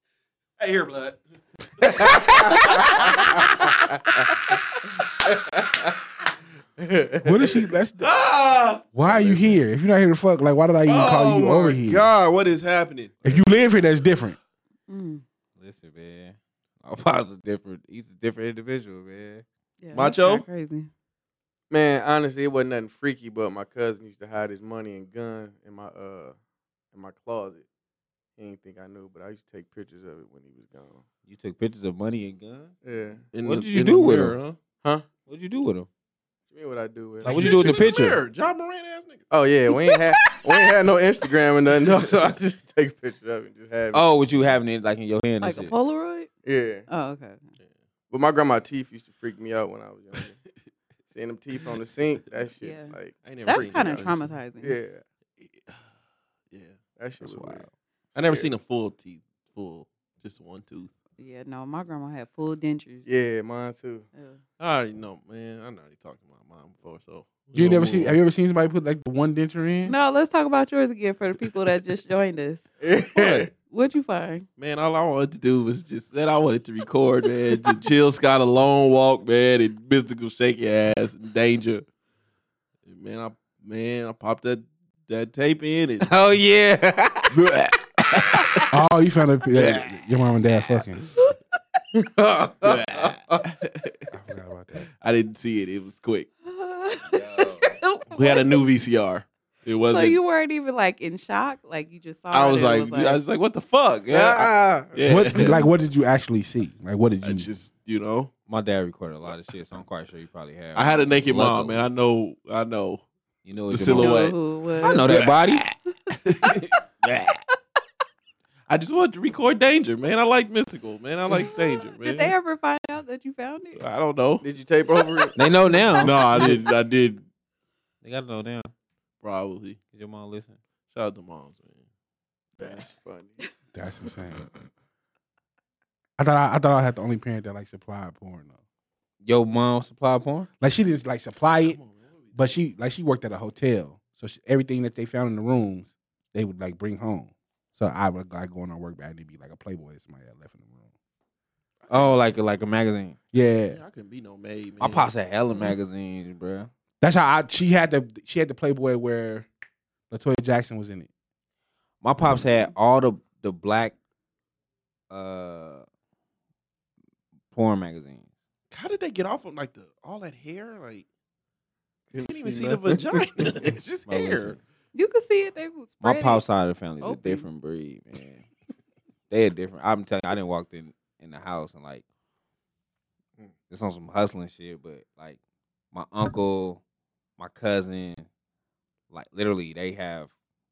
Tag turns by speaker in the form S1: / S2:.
S1: Hey, here, blood.
S2: What did she? That's
S1: Ah!
S2: why are you here? If you're not here to fuck, like why did I even
S1: Oh
S2: call you
S1: my
S2: over here?
S1: God, what is happening?
S2: If you live here, that's different.
S3: Mm,
S4: Listen, man, my Pops is different. He's a different individual, man.
S3: yeah, that's
S1: Macho?
S3: kinda crazy.
S5: Man, honestly, it wasn't nothing freaky, but my cousin used to hide his money and gun in my uh in my closet. He didn't think I knew, but I used to take pictures of it when he was gone.
S4: You took pictures of money and gun.
S5: Yeah.
S1: In
S4: What
S1: the-
S4: did you
S1: in the
S4: do with
S1: mirror,
S4: her?
S1: huh?
S5: Huh?
S4: What'd you do with him?
S5: You mean what I do with
S4: Like,
S5: it?
S4: what'd you do with the
S1: Pictures in
S4: picture?
S1: mirror. John Moran ass nigga.
S5: Oh yeah, we ain't had we ain't had no Instagram or nothing, though, so I just take pictures of it and just have it.
S4: Oh, what you having it like in your hand?
S3: Like a
S4: and shit.
S3: Polaroid?
S5: Yeah.
S3: Oh, okay. okay.
S5: But my grandma teeth used to freak me out when I was younger. Seeing them teeth on the sink, that shit.
S3: Yeah.
S5: Like,
S1: I ain't never
S3: That's
S1: seen
S3: kind of
S1: that.
S3: traumatizing.
S5: yeah,
S1: Yeah.
S5: that shit
S4: That's
S5: was
S4: wild.
S5: wild.
S1: I never
S5: Scary.
S1: seen a full teeth, full, just one tooth.
S3: Yeah, no, my grandma had full dentures.
S5: Yeah, mine too.
S3: Ugh.
S1: I already know, man. I already talked to my mom before, so.
S2: You ain't
S1: We'll
S2: never
S1: move
S2: seen?
S1: on.
S2: Have you ever seen somebody put like the one denture in?
S3: No, let's talk about yours again for the people that just joined us.
S4: Oh,
S5: Yeah.
S1: What?
S3: What'd you find?
S1: Man, all I wanted to do was just that I wanted to record, man. Just chill Scott a long walk, man, and mystical shake your ass and danger. And man, I man, I popped that that tape in and
S4: Oh yeah.
S2: Oh, you found out that your mom and dad fucking. I forgot about that.
S1: I didn't see it. It was quick. We
S3: so
S1: had a new VCR. It wasn't
S3: you weren't even like in shock, like you just saw.
S1: I
S3: it
S1: was like,
S3: and
S1: I was like, what the fuck? Yeah.
S5: Ah.
S1: I- yeah.
S2: What like what did you actually see? Like what did
S1: I
S2: you
S1: just, you know.
S4: My dad recorded a lot of shit, so I'm quite sure you probably have.
S1: I had a naked mom,
S4: Luckily.
S1: man. I know, I know.
S4: You know
S1: The
S4: it's
S3: you
S1: silhouette.
S4: silhouette.
S1: away.
S3: know who it was.
S4: I know that body.
S1: I just wanted to record danger, man. I like mystical, man. I like danger, man.
S3: Did they ever find out that you found it?
S1: I don't know.
S5: Did you tape over it?
S4: They know now.
S1: No, I did. I did
S4: They gotta know now.
S1: probably.
S4: Did your mom listen?
S1: Shout out to moms, man.
S5: That's funny.
S2: That's insane. I thought I, I thought I had the only parent that like supplied porn though.
S4: Your mom supply porn?
S2: Like she didn't like supply it, but she like she worked at a hotel, so she, everything that they found in the rooms, they would like bring home. So I would like going on work, but I didn't be like a playboy that somebody had left in the room.
S4: Oh, like like a magazine.
S2: Yeah,
S1: Yeah, I couldn't be no maid, man.
S4: My pops had hella magazines, bruh.
S2: that's how I. She had the she had the Playboy where Latoya Jackson was in it.
S4: My pops had all the the black uh porn magazines.
S1: How did they get off on like the all that hair? Like you
S5: Couldn't
S1: can't even
S5: see
S1: see the
S5: nothing.
S1: vagina. It's just
S4: But listen,
S1: hair.
S3: You could see it. They was
S4: my
S3: spreading.
S4: pops side of the family is a
S3: Open.
S4: different breed, man. they a different. I'm telling you, I didn't walk in in the house and like
S2: Mm.
S4: it's on some hustling shit, but like my uncle, my cousin, like literally they have